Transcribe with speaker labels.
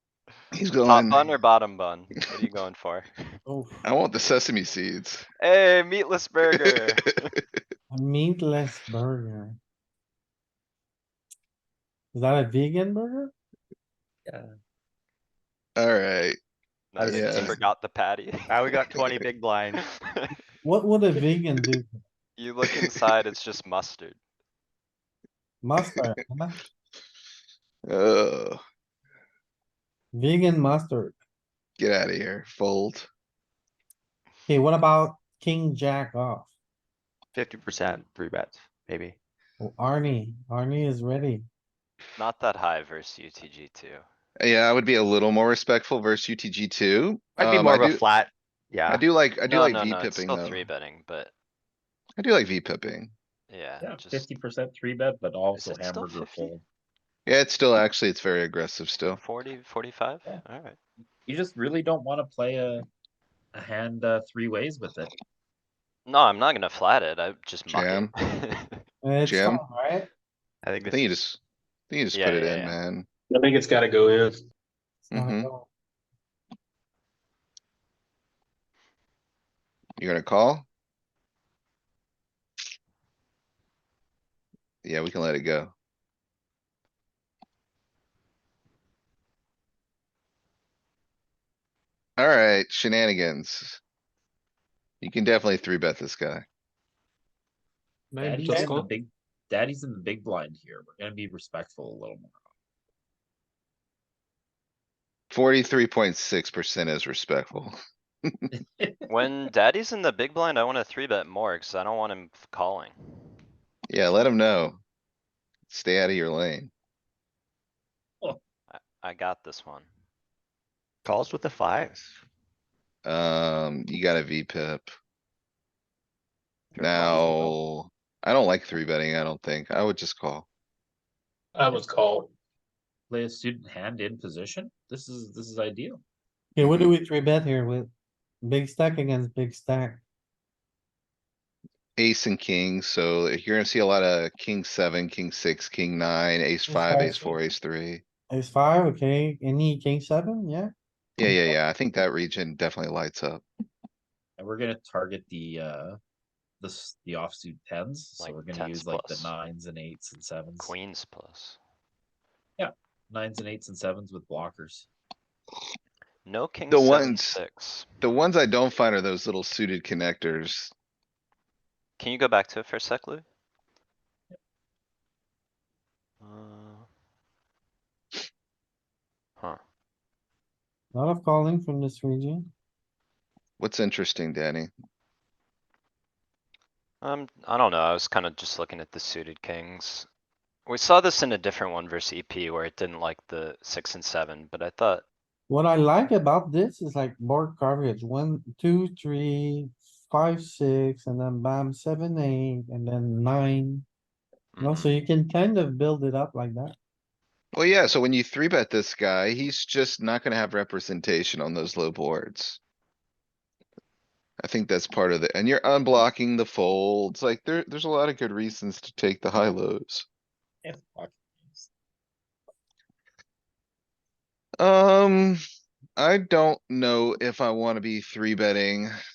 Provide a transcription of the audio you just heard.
Speaker 1: He's
Speaker 2: Top
Speaker 1: going,
Speaker 2: bun or bottom bun? What are you going for?
Speaker 3: Oh,
Speaker 1: I want the sesame seeds.
Speaker 2: Hey, meatless burger.
Speaker 3: a meatless burger. Is that a vegan burger?
Speaker 1: Alright,
Speaker 2: Nice,
Speaker 1: Yeah.
Speaker 2: forgot the patty.
Speaker 4: Now we got twenty big blinds.
Speaker 3: What would a vegan do?
Speaker 2: You look inside, it's just mustard.
Speaker 3: Mustard, huh?
Speaker 1: oh,
Speaker 3: vegan mustard.
Speaker 1: get out of here, fold.
Speaker 3: Okay, what about king jack off?
Speaker 4: Fifty percent, three bets, maybe.
Speaker 3: Oh, Arnie, Arnie is ready.
Speaker 2: Not that high versus UTG two.
Speaker 1: Yeah, I would be a little more respectful versus UTG two.
Speaker 4: I'd be
Speaker 1: Um,
Speaker 4: more
Speaker 1: I
Speaker 4: of a
Speaker 1: do-
Speaker 4: flat,
Speaker 1: I
Speaker 4: yeah,
Speaker 1: do like, I do
Speaker 2: No,
Speaker 1: like
Speaker 2: no,
Speaker 1: V
Speaker 2: no, it's
Speaker 1: pipping
Speaker 2: still
Speaker 1: though.
Speaker 2: Three betting, but
Speaker 1: I do like V pipping.
Speaker 2: yeah,
Speaker 5: Yeah,
Speaker 2: just
Speaker 5: fifty percent three bet, but also
Speaker 2: it still
Speaker 5: hamburger
Speaker 2: 50?
Speaker 5: fold.
Speaker 1: Yeah, it's
Speaker 2: Mm.
Speaker 1: still, actually, it's very aggressive still.
Speaker 2: forty, forty-five?
Speaker 5: Yeah.
Speaker 2: Alright.
Speaker 5: You just really don't wanna play a, a hand, uh, three ways with it.
Speaker 2: No, I'm not gonna flat it. I just muck
Speaker 1: Jam.
Speaker 2: it.
Speaker 3: It's
Speaker 1: Jam.
Speaker 3: fine, right?
Speaker 4: I think
Speaker 1: I
Speaker 4: this
Speaker 1: think you
Speaker 4: is,
Speaker 1: just, I think you just
Speaker 2: Yeah,
Speaker 1: put it
Speaker 2: yeah,
Speaker 1: in,
Speaker 2: yeah.
Speaker 1: man.
Speaker 6: I think it's gotta go in.
Speaker 3: It's not
Speaker 1: Mhm.
Speaker 3: going.
Speaker 1: You're gonna call? Yeah, we can let it go. Alright, shenanigans. You can definitely three bet this guy.
Speaker 5: Daddy's in the big, daddy's in the big blind here. We're gonna be respectful a little more.
Speaker 1: Forty-three point six percent is respectful.
Speaker 2: When daddy's in the big blind, I wanna three bet more, cause I don't want him f- calling.
Speaker 1: Yeah, let him know. Stay out of your lane.
Speaker 2: I got this one.
Speaker 4: calls with the fives.
Speaker 1: Um, you got a V pip.
Speaker 4: Pure calls with
Speaker 1: Now, I don't like three betting, I don't think. I would just call.
Speaker 6: I was called.
Speaker 5: Play a student hand in position. This is, this is ideal.
Speaker 3: Okay, what do we three bet here with? Big stack against big stack.
Speaker 1: ace and king, so you're gonna see a lot of king seven, king six, king nine, ace
Speaker 3: Ace
Speaker 1: five,
Speaker 3: five,
Speaker 1: ace four, ace three.
Speaker 3: Ace five, okay, any king seven, yeah?
Speaker 1: Yeah, yeah, yeah. I think that region definitely lights up.
Speaker 5: And we're gonna target the, uh, the, s- the offsuit tens. So
Speaker 2: Like
Speaker 5: we're gonna
Speaker 2: 10s
Speaker 5: use like the
Speaker 2: plus.
Speaker 5: nines and eights and sevens.
Speaker 2: Queens plus.
Speaker 5: Nines and eights and sevens with blockers.
Speaker 2: No king
Speaker 1: The
Speaker 2: seven
Speaker 1: ones-
Speaker 2: six.
Speaker 1: The ones I don't find are those little suited connectors.
Speaker 2: Can you go back to it for a sec, Lou? Uh, Huh,
Speaker 3: Lot of calling from this region.
Speaker 1: What's interesting, Danny?
Speaker 2: um, I don't know, I was kinda just looking at the suited kings. We saw this in a different one versus EP where it didn't like the six and seven, but I thought,
Speaker 3: What I like about this is like board coverage, one, two, three, five, six, and then bam, seven, eight, and then nine. You know, so
Speaker 2: mm,
Speaker 1: Mm-hmm.
Speaker 3: you can kind of build it up like that.
Speaker 1: Well, yeah, so when you three bet this guy, he's just not gonna have representation on those low boards. I think that's part of the, and you're unblocking the folds, like there, there's a lot of good reasons to take the high lows.
Speaker 5: Yeah. block.
Speaker 1: Um, I don't know if I wanna be three betting